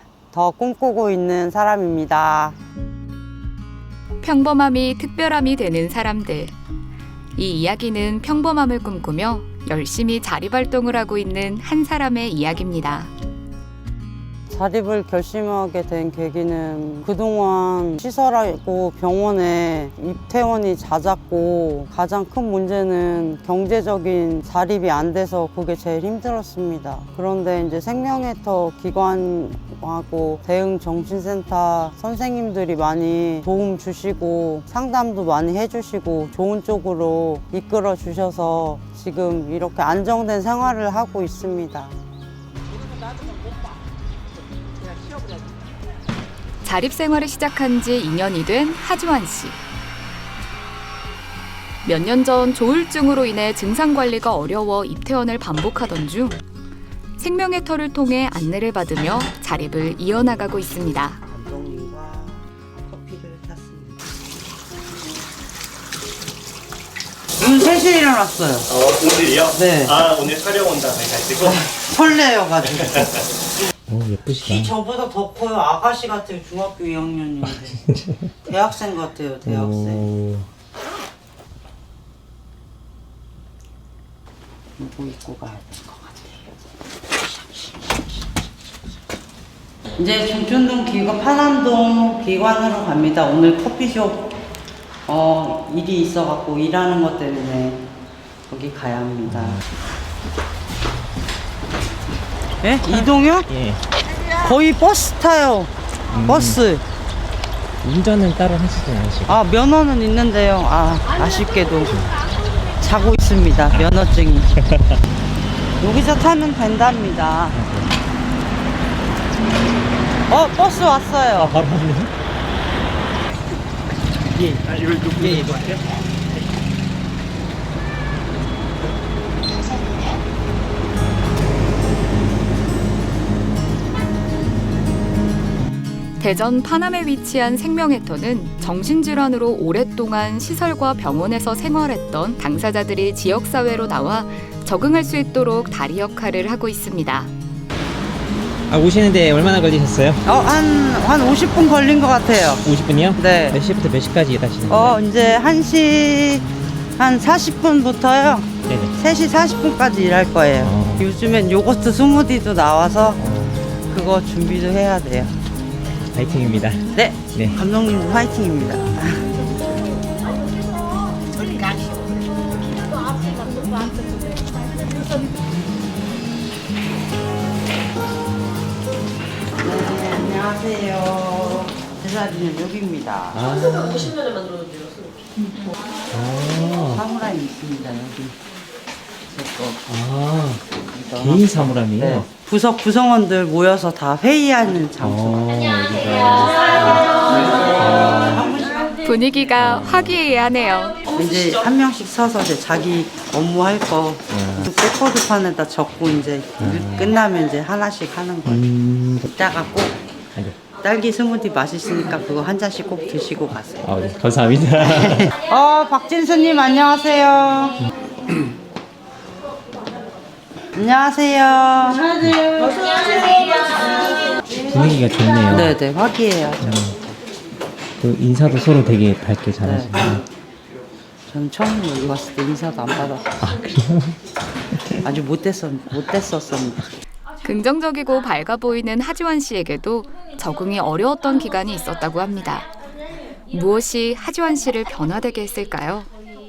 더 꿈꾸고 있는 사람입니다. 평범함이 특별함이 되는 사람들. 이 이야기는 평범함을 꿈꾸며 열심히 자립 활동을 하고 있는 한 사람의 이야기입니다. 자립을 결심하게 된 계기는 그동안 시설하고 병원에 입퇴원이 잦았고 가장 큰 문제는 경제적인 자립이 안 돼서 그게 제일 힘들었습니다. 그런데 이제 생명의터 기관하고 대응 정신센터 선생님들이 많이 도움 주시고 상담도 많이 해주시고 좋은 쪽으로 이끌어 주셔서 지금 이렇게 안정된 생활을 하고 있습니다. 자립 생활을 시작한 지 2년이 된 하주환 씨. 몇 년 전 조울증으로 인해 증상 관리가 어려워 입퇴원을 반복하던 중 생명의 터를 통해 안내를 받으며 자립을 이어나가고 있습니다. 감독님과 커피를 탔습니다. 오늘 3시에 일어났어요. 어, 오늘이요? 네. 아, 오늘 촬영 온다고 해가지고. 설레여가지고. 오 키 예쁘시다. 저보다 더 커요. 아가씨 같아요. 중학교 2학년인데. 대학생 같아요. 대학생. 오, 이거 입고 가야 될 것 같아요. 이제 중촌동 기관, 파남동 기관으로 갑니다. 오늘 커피숍 어, 일이 있어갖고 일하는 것 때문에 거기 가야 합니다. 예? 이동요? 예. 거의 버스 타요. 버스. 운전은 따로 하시진 않으시고. 아 면허는 있는데요. 아 아쉽게도 자고 있습니다. 면허증이. 여기서 타면 된답니다. 어 버스 왔어요. 바로 하시네. 예. 아, 이거? 예, 예, 놓 대전 파남에 위치한 생명의터는 정신질환으로 오랫동안 시설과 병원에서 생활했던 당사자들이 지역사회로 나와 적응할 수 있도록 다리 역할을 하고 있습니다. 아 오시는데 얼마나 걸리셨어요? 어 한 한 50분 걸린 것 같아요. 50분이요? 네. 몇 시부터 몇 시까지 일하시는 거예요? 어 이제 1시 한 40분부터요. 네네. 3시 40분까지 일할 거예요. 어. 요즘엔 요거트 스무디도 나와서 그거 준비도 해야 돼요. 파이팅입니다. 네. 네. 감독님도 화이팅입니다. 네, 안녕하세요. 제 자리는 여기입니다. 아. 50년을 만들어놓은 아. 사무라이 있습니다, 여기. 제 거. 아. 개인 사물함이요? 네. 부석 구성원들 모여서 다 회의하는 장소. 어. 분위기가 화기애애하네요. 이제 한 명씩 서서 이제 자기 업무 할거 음. 백보드판에다 적고 이제 일 끝나면 이제 하나씩 하는 거예요. 음. 이따가 꼭. 딸기 스무디 맛있으니까 그거 한 잔씩 꼭 드시고 가세요. 아, 네. 감사합니다. 어, 박진수님 안녕하세요. 안녕하세요. 분위기가 좋네요. 네네, 화기애애하죠. 그 인사도 서로 되게 밝게 잘하시네요. 네. 저는 처음에 여기 왔을 때 인사도 안 받았어요. 아, 그래요? 아주 못됐었, 못됐었습니다. 긍정적이고 밝아 보이는 하지원 씨에게도 적응이 어려웠던 기간이 있었다고 합니다. 무엇이 하지원 씨를 변화되게 했을까요?